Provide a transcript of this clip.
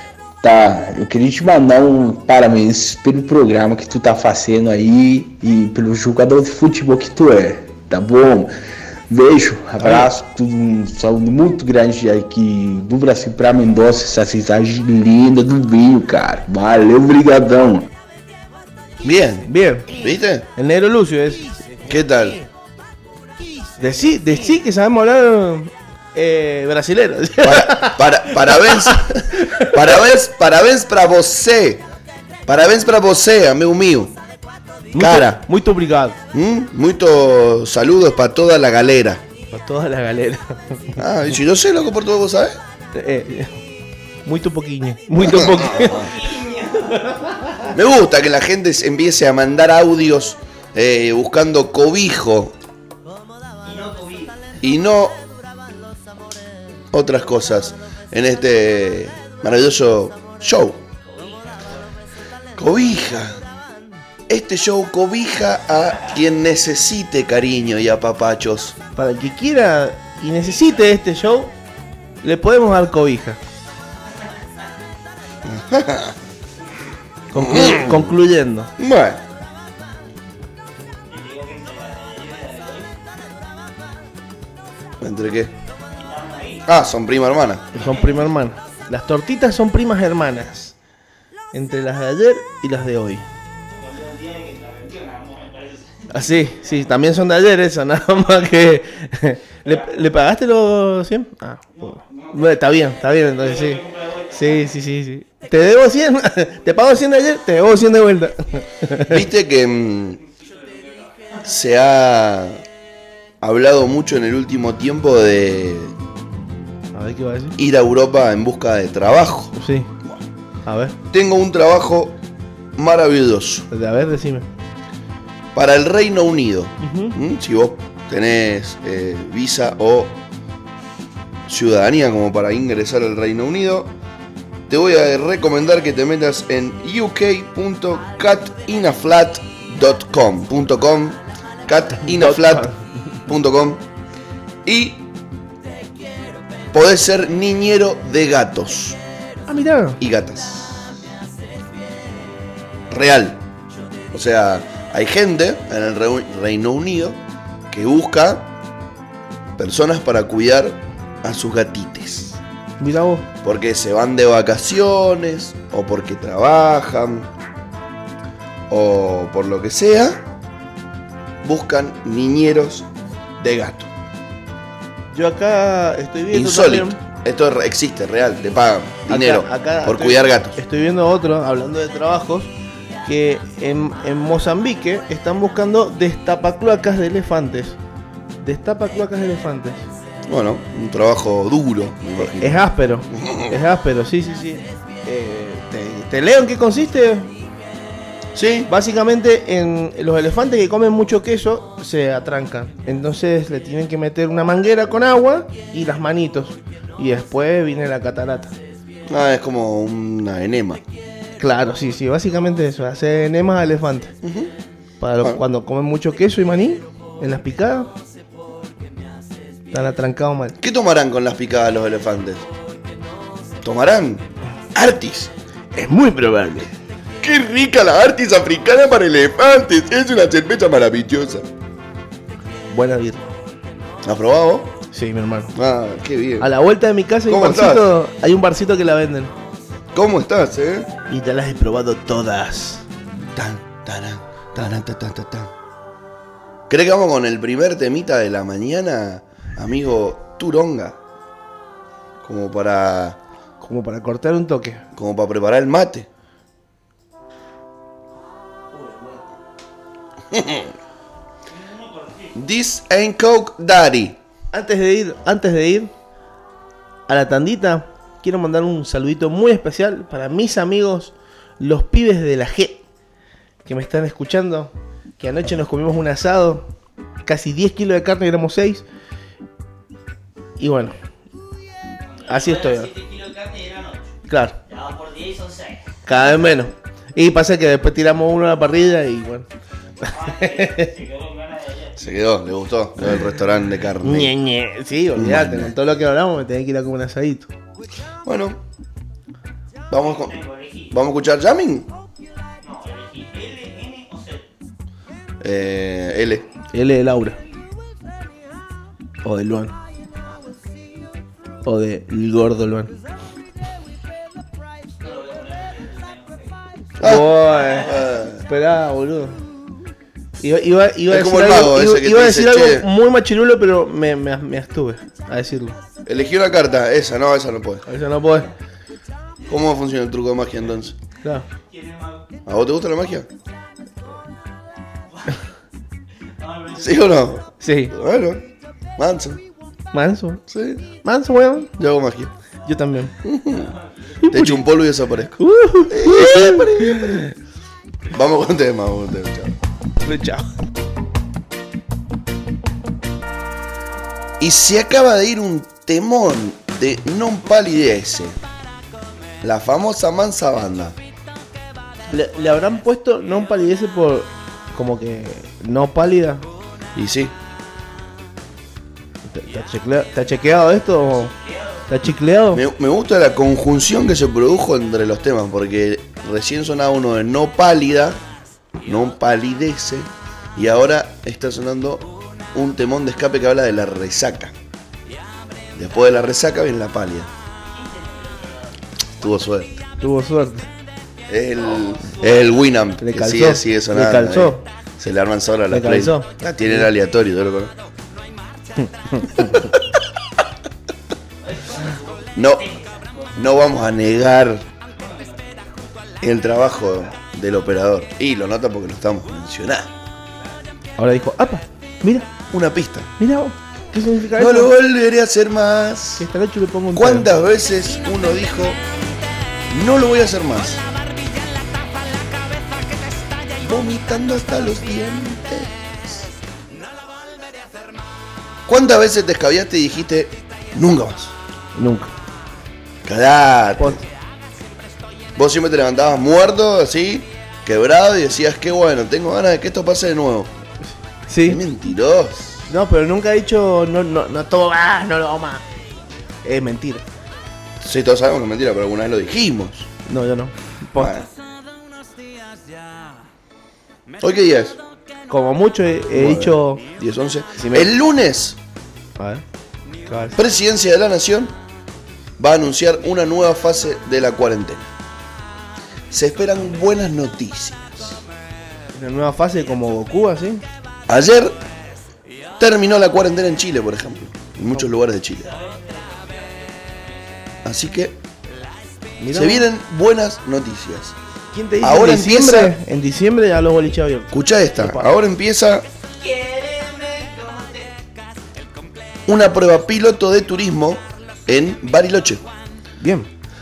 Tá, eu queria te mandar um parabéns pelo programa que tu tá fazendo aí e pelo jogador de futebol que tu é, tá bom? Beijo, abraço, tudo, um saúde muito grande aqui do Brasil pra Mendonça, essa cidade linda do Rio, cara. Valeu, brigadão. Bien, Bien. ¿viste? El negro Lucio es. ¿Qué tal? Decí, decí que sabemos hablar eh, brasilero. Para, para, parabéns, parabéns, parabéns para você. Parabéns para você, amigo mío. Muito- Cara. Muito obrigado. ¿Mm? Muchos saludos para toda la galera. Para toda la galera. Ah, y si yo sé, loco, por todo vos sabés. Eh, muito pouquinho. Muito pouquinho. Me gusta que la gente se empiece a mandar audios eh, buscando cobijo Y no COVID. y no otras cosas en este maravilloso show. Cobija. Este show cobija a quien necesite cariño y apapachos. Para el que quiera y necesite este show, le podemos dar cobija. Conclu- concluyendo. Bueno, Y digo que entre la idea de hoy ¿entre qué? estamos ahí. Ah, son prima hermana. Son prima hermana. Las tortitas son primas hermanas. Entre las de ayer y las de hoy. Cuando tiene que la mencionamos, me parece. Así, Ah, sí, también son de ayer esas, nada más que... ¿Le, le pagaste los 100? Ah, bueno. Bueno, está bien, está bien, entonces sí. Sí, sí, sí, sí. Te debo 100, te pago 100 de ayer, te debo 100 de vuelta. Viste que mm, se ha hablado mucho en el último tiempo de A ver qué va a decir. ir a Europa en busca de trabajo. Sí. A ver, Tengo un trabajo maravilloso a ver, decime. para el Reino Unido. Ujú. ¿Mm? Si vos tenés eh, visa o ciudadanía como para ingresar al Reino Unido, te voy a recomendar que te metas en uk.catinaflat.com punto com, catinaflat.com y podés ser niñero de gatos Ah, mirá. y gatas. Real. O sea, hay gente en el Reu- Reino Unido que busca personas para cuidar a sus gatites. Mira vos. Porque se van de vacaciones, o porque trabajan, o por lo que sea, buscan niñeros de gato. Yo acá estoy viendo Insólito. también- Esto re- existe, real, te pagan acá- dinero acá por estoy- cuidar gatos. Estoy viendo otro, hablando de trabajos, que en, en Mozambique están buscando destapacloacas de elefantes. Destapacloacas de elefantes. Bueno, un trabajo duro, me imagino. Es áspero. es áspero, sí, sí, sí. Eh, te, te leo en qué consiste? Sí, Básicamente, en los elefantes que comen mucho queso se atrancan. Entonces le tienen que meter una manguera con agua y las manitos. Y después viene la catarata. Ah, es como una enema. Claro, sí, sí, básicamente eso. Hace enemas a elefantes. Para los- Bueno. cuando comen mucho queso y maní en las picadas, están atrancados mal. ¿Qué tomarán con las picadas los elefantes? ¿Tomarán? Artis. Es muy probable. ¡Qué rica la Artis africana para elefantes! Es una cerveza maravillosa. Buena birra. ¿La has probado? Sí, mi hermano. Ah, qué bien. A la vuelta de mi casa hay un ¿Cómo estás? barcito, hay un barcito que la venden. ¿Cómo estás, eh? Y te las he probado todas. Tan, taran, taran, tan, tan, tan, tan. ¿Crees que vamos con el primer temita de la mañana, amigo Turonga? Como para, Como para cortar un toque. como para preparar el mate. This ain't Coke Daddy. Antes de ir, antes de ir a la tandita, quiero mandar un saludito muy especial para mis amigos, los pibes de la G, que me están escuchando, que anoche nos comimos un asado, casi 10 kilos de carne, éramos 6. Y bueno, así estoy. ahora. 7 kilos de carne y eran 8. Claro, La dos por 10 son 6. cada vez menos. Y pasa que después tiramos uno a la parrilla y bueno. Se quedó con ganas de ayer. Se quedó, le gustó lo del restaurante de Ñe, carne. Ñe, Sí, olvídate, con todo lo que hablamos me tenía que ir a comer un asadito. Bueno, vamos, con- Tengo, elegí. vamos a escuchar Jamming. No, elegí L, N o Z. Eh, L. Él es de Laura. O de Luan. O de El Gordo Luan. Ah. Boy. Eh, Esperá, boludo. Iba, iba, iba a Es como decir, el algo, mago iba, ese que iba a te decir dice, algo "Che". muy machirulo, pero me, me, me abstuve a decirlo. Elegí una carta, esa no, esa no puede. A veces no podés. ¿Cómo funciona el truco de magia entonces? Claro. ¿A vos te gusta la magia? ¿Sí o no? Sí. Bueno, manso, Manso. sí. Manso, weón. Yo hago magia. Yo también. Te echo un polvo y desaparezco. Vamos con tema, vamos con tema. chao. Chao. Y se acaba de ir un temón de Non Palidece. La famosa mansa banda. ¿Le, le habrán puesto no palidece por. como que. no pálida? Y sí, ¿Está- ¿Está checlea- está chequeado esto? o- ¿Está chicleado? me, me gusta la conjunción que se produjo entre los temas, porque recién sonaba uno de No Pálida, Non Palidece, y ahora está sonando un temón de escape que habla de la resaca. Después de la resaca viene la pálida. Tuvo suerte. Tuvo suerte. Es el, es el Winamp Le que calzó, sigue, sigue le sonando. calzó. eh. Se le arman sola Le la play. calzó. La tiene el aleatorio, yo lo conozco. No, no vamos a negar el trabajo del operador. Y lo nota porque lo estamos mencionando. Ahora dijo, ¡apa! Mira, Una pista. mira vos. ¿Qué significa No eso? lo volveré a hacer más. Que esta noche le pongo un ¿Cuántas veces uno dijo, no lo voy a hacer más? Vomitando hasta los dientes. ¿Cuántas veces te escabiaste y dijiste, nunca más? pedo. Nunca. Calate. Pon- Vos siempre te levantabas muerto, así, quebrado, y decías, qué bueno, tengo ganas de que esto pase de nuevo. Qué Sí. mentiroso. No, pero nunca he dicho, no, no, no tomo más, no lo hago más. Es mentira. Sí, todos sabemos que es mentira, pero alguna vez lo dijimos. No, yo no. Pues, Posta. Bueno. ¿Hoy qué día es? Como mucho he, he Nueve. dicho. 10, 11. Si me- El lunes, A ver. A ver. Presidencia de la Nación va a anunciar una nueva fase de la cuarentena. Se esperan buenas noticias. Una nueva fase como Goku, así. Ayer terminó la cuarentena en Chile, por ejemplo. En muchos lugares de Chile. Así que Mirá se vos. vienen buenas noticias. ¿Quién te dice Ahora en diciembre? empieza- En diciembre ya los boliches abiertos. Escucha esta. Epa. Ahora empieza una prueba piloto de turismo en Bariloche. Bien.